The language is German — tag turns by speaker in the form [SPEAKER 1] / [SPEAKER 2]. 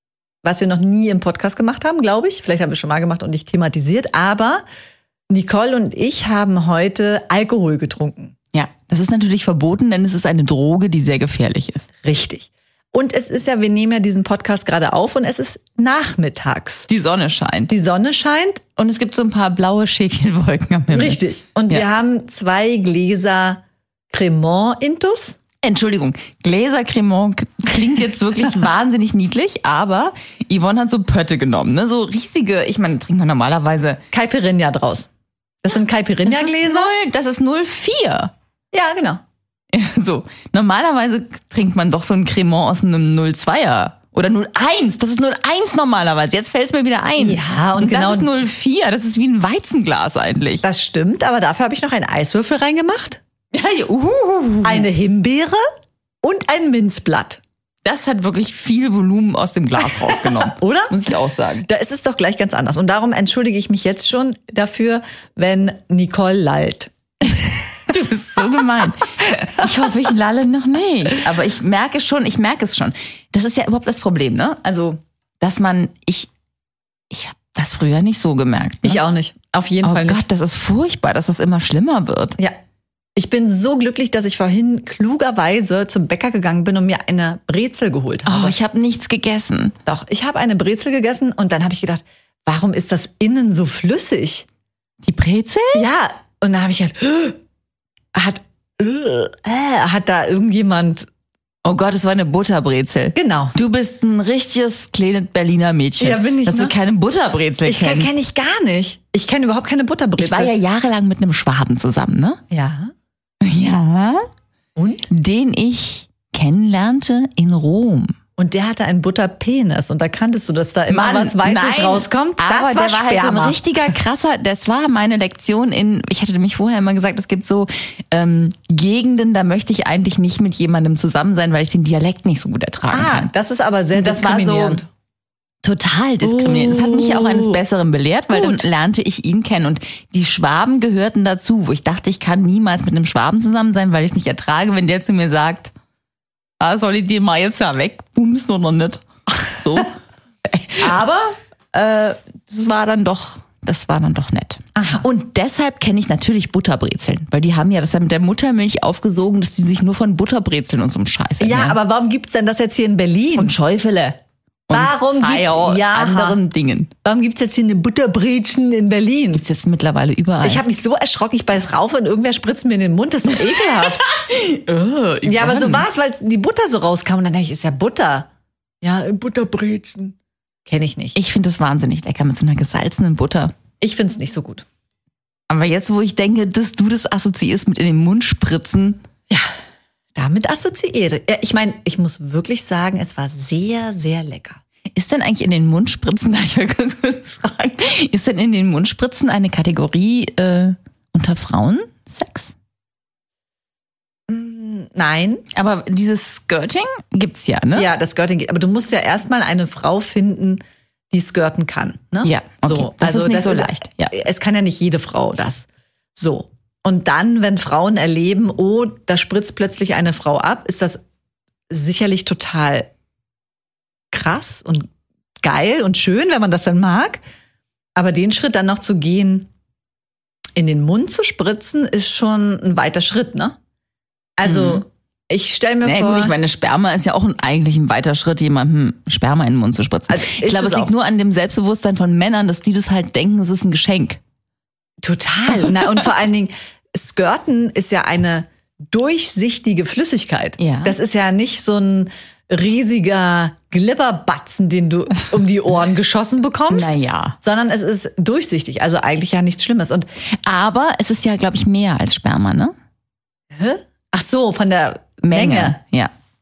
[SPEAKER 1] was wir noch nie im Podcast gemacht haben, glaube ich. Vielleicht haben wir schon mal gemacht und nicht thematisiert, aber Nicole und ich haben heute Alkohol getrunken.
[SPEAKER 2] Ja, das ist natürlich verboten, denn es ist eine Droge, die sehr gefährlich ist.
[SPEAKER 1] Richtig. Und es ist ja, wir nehmen ja diesen Podcast gerade auf und es ist nachmittags.
[SPEAKER 2] Die Sonne scheint.
[SPEAKER 1] Die Sonne scheint.
[SPEAKER 2] Und es gibt so ein paar blaue Schäfchenwolken am Himmel.
[SPEAKER 1] Richtig. Und wir
[SPEAKER 2] Genau. Ja.
[SPEAKER 1] haben zwei Gläser Cremant Intus.
[SPEAKER 2] Entschuldigung, Gläsercremant klingt jetzt wirklich wahnsinnig niedlich, aber Yvonne hat so Pötte genommen, ne? So riesige, ich meine, trinkt man normalerweise.
[SPEAKER 1] Caipirinha draus. Das sind
[SPEAKER 2] Das ist
[SPEAKER 1] Caipirinha-Gläser.
[SPEAKER 2] null- Das ist 04.
[SPEAKER 1] Ja, genau.
[SPEAKER 2] Ja, So, normalerweise trinkt man doch so ein Cremant aus einem 02er. Oder 01, das ist 01 normalerweise. Jetzt fällt es mir wieder ein.
[SPEAKER 1] Ja, und genau-
[SPEAKER 2] das ist 04, das ist wie ein Weizenglas eigentlich.
[SPEAKER 1] Das stimmt, aber dafür habe ich noch einen Eiswürfel reingemacht,
[SPEAKER 2] Ja, ja, uhuhu.
[SPEAKER 1] eine Himbeere und ein Minzblatt.
[SPEAKER 2] Das hat wirklich viel Volumen aus dem Glas rausgenommen.
[SPEAKER 1] Oder?
[SPEAKER 2] Muss ich auch sagen.
[SPEAKER 1] Da ist es doch gleich ganz anders. Und darum entschuldige ich mich jetzt schon dafür, wenn Nicole lallt.
[SPEAKER 2] Du bist so gemein. Ich hoffe, ich lalle noch nicht. Aber ich merke schon, ich merke es schon. Das ist ja überhaupt das Problem, ne? Also, dass man, ich, ich habe das früher nicht so gemerkt. Ne?
[SPEAKER 1] Ich auch nicht. Auf jeden
[SPEAKER 2] Oh
[SPEAKER 1] Fall nicht.
[SPEAKER 2] Gott, das ist furchtbar, dass das immer schlimmer wird.
[SPEAKER 1] Ja. Ich bin so glücklich, dass ich vorhin klugerweise zum Bäcker gegangen bin und mir eine Brezel geholt habe.
[SPEAKER 2] Oh, ich habe nichts gegessen.
[SPEAKER 1] Doch, ich habe eine Brezel gegessen und dann habe ich gedacht, warum ist das innen so flüssig?
[SPEAKER 2] Die Brezel?
[SPEAKER 1] Ja, und dann habe ich gedacht, hat, äh, hat da irgendjemand,
[SPEAKER 2] Oh Gott, es war eine Butterbrezel.
[SPEAKER 1] genau,
[SPEAKER 2] Du bist ein richtiges kleines Berliner Mädchen.
[SPEAKER 1] Ja, bin ich,
[SPEAKER 2] Dass
[SPEAKER 1] ne?
[SPEAKER 2] du keine Butterbrezel
[SPEAKER 1] Ich
[SPEAKER 2] kennst.
[SPEAKER 1] kenne ich gar nicht. Ich kenne überhaupt keine Butterbrezel.
[SPEAKER 2] ich war ja jahrelang mit einem Schwaben zusammen, ne?
[SPEAKER 1] ja.
[SPEAKER 2] Ja.
[SPEAKER 1] Und?
[SPEAKER 2] Den ich kennenlernte in Rom.
[SPEAKER 1] Und der hatte einen Butterpenis und da kanntest du, dass da immer
[SPEAKER 2] Mann,
[SPEAKER 1] was Weißes
[SPEAKER 2] nein.
[SPEAKER 1] rauskommt. Das
[SPEAKER 2] Aber
[SPEAKER 1] war
[SPEAKER 2] der war halt so ein
[SPEAKER 1] Sperma.
[SPEAKER 2] richtiger krasser, das war meine Lektion in, ich hatte nämlich vorher immer gesagt, es gibt so ähm, Gegenden, da möchte ich eigentlich nicht mit jemandem zusammen sein, weil ich den Dialekt nicht so gut ertragen
[SPEAKER 1] ah,
[SPEAKER 2] kann.
[SPEAKER 1] das ist aber sehr
[SPEAKER 2] Das war so-
[SPEAKER 1] diskriminierend.
[SPEAKER 2] Total diskriminierend. Das hat mich ja auch eines Besseren belehrt, weil
[SPEAKER 1] Oh. Gut.
[SPEAKER 2] dann lernte ich ihn kennen. Und die Schwaben gehörten dazu, wo ich dachte, ich kann niemals mit einem Schwaben zusammen sein, weil ich es nicht ertrage, wenn der zu mir sagt, ah, soll ich dir mal jetzt ja wegbumsen oder nicht? So. Aber äh, das war dann doch, das war dann doch nett.
[SPEAKER 1] Aha.
[SPEAKER 2] Und deshalb kenne ich natürlich Butterbrezeln, weil die haben ja das ja mit der Muttermilch aufgesogen, dass die sich nur von Butterbrezeln und so einem Scheiß
[SPEAKER 1] ja,
[SPEAKER 2] ernähren.
[SPEAKER 1] aber warum gibt's denn das jetzt hier in Berlin?
[SPEAKER 2] und Schäufele. Und
[SPEAKER 1] Warum gibt-
[SPEAKER 2] Eier und
[SPEAKER 1] Ja.
[SPEAKER 2] anderen Dingen.
[SPEAKER 1] warum gibt's jetzt hier eine Butterbretchen in Berlin?
[SPEAKER 2] Ist jetzt mittlerweile überall.
[SPEAKER 1] Ich habe mich so erschrocken, ich beiß rauf und irgendwer spritzt mir in den Mund. Das ist so ekelhaft. ja, aber so war's, weil die Butter so rauskam. Und dann dachte ich, ist ja Butter. Ja, Butterbretchen. Kenne ich nicht.
[SPEAKER 2] Ich finde das wahnsinnig lecker mit so einer gesalzenen Butter.
[SPEAKER 1] Ich find's nicht so gut.
[SPEAKER 2] Aber jetzt, wo ich denke, dass du das assoziierst mit in den Mund spritzen,
[SPEAKER 1] damit assoziiere. Ja, Ich meine, ich muss wirklich sagen, es war sehr, sehr lecker.
[SPEAKER 2] ist denn eigentlich in den Mund spritzen, darf ich mal ganz kurz fragen, ist denn in den Mund spritzen eine Kategorie äh, unter Frauen Sex?
[SPEAKER 1] Mm, Nein,
[SPEAKER 2] Aber dieses Skirting gibt's ja, ne?
[SPEAKER 1] ja, das Skirting geht. Aber du musst ja erstmal eine Frau finden, die skirten kann. Ne?
[SPEAKER 2] Ja, okay.
[SPEAKER 1] so.
[SPEAKER 2] Das ist nicht so leicht, ja.
[SPEAKER 1] Es kann ja nicht jede Frau das. So. Und dann, wenn Frauen erleben, oh, da spritzt plötzlich eine Frau ab, ist das sicherlich total krass und geil und schön, wenn man das dann mag. Aber den Schritt dann noch zu gehen, in den Mund zu spritzen, ist schon ein weiter Schritt, ne? Also, ich stelle mir
[SPEAKER 2] Mhm. Na
[SPEAKER 1] vor.
[SPEAKER 2] gut, ich meine, Sperma ist ja auch ein, eigentlich ein weiter Schritt, jemandem hm, Sperma in den Mund zu spritzen.
[SPEAKER 1] Also
[SPEAKER 2] ich
[SPEAKER 1] ist
[SPEAKER 2] glaube,
[SPEAKER 1] es
[SPEAKER 2] es liegt
[SPEAKER 1] auch.
[SPEAKER 2] nur an dem Selbstbewusstsein von Männern, dass die das halt denken, es ist ein Geschenk.
[SPEAKER 1] Total. Na, und vor allen Dingen, Skirten ist ja eine durchsichtige Flüssigkeit.
[SPEAKER 2] Ja.
[SPEAKER 1] Das ist ja nicht so ein riesiger Glibberbatzen, den du um die Ohren geschossen bekommst.
[SPEAKER 2] Naja.
[SPEAKER 1] Sondern es ist durchsichtig, also eigentlich ja nichts Schlimmes. Und
[SPEAKER 2] Aber es ist ja, glaube ich, mehr als Sperma, ne?
[SPEAKER 1] ach so, von der Menge,
[SPEAKER 2] Ja.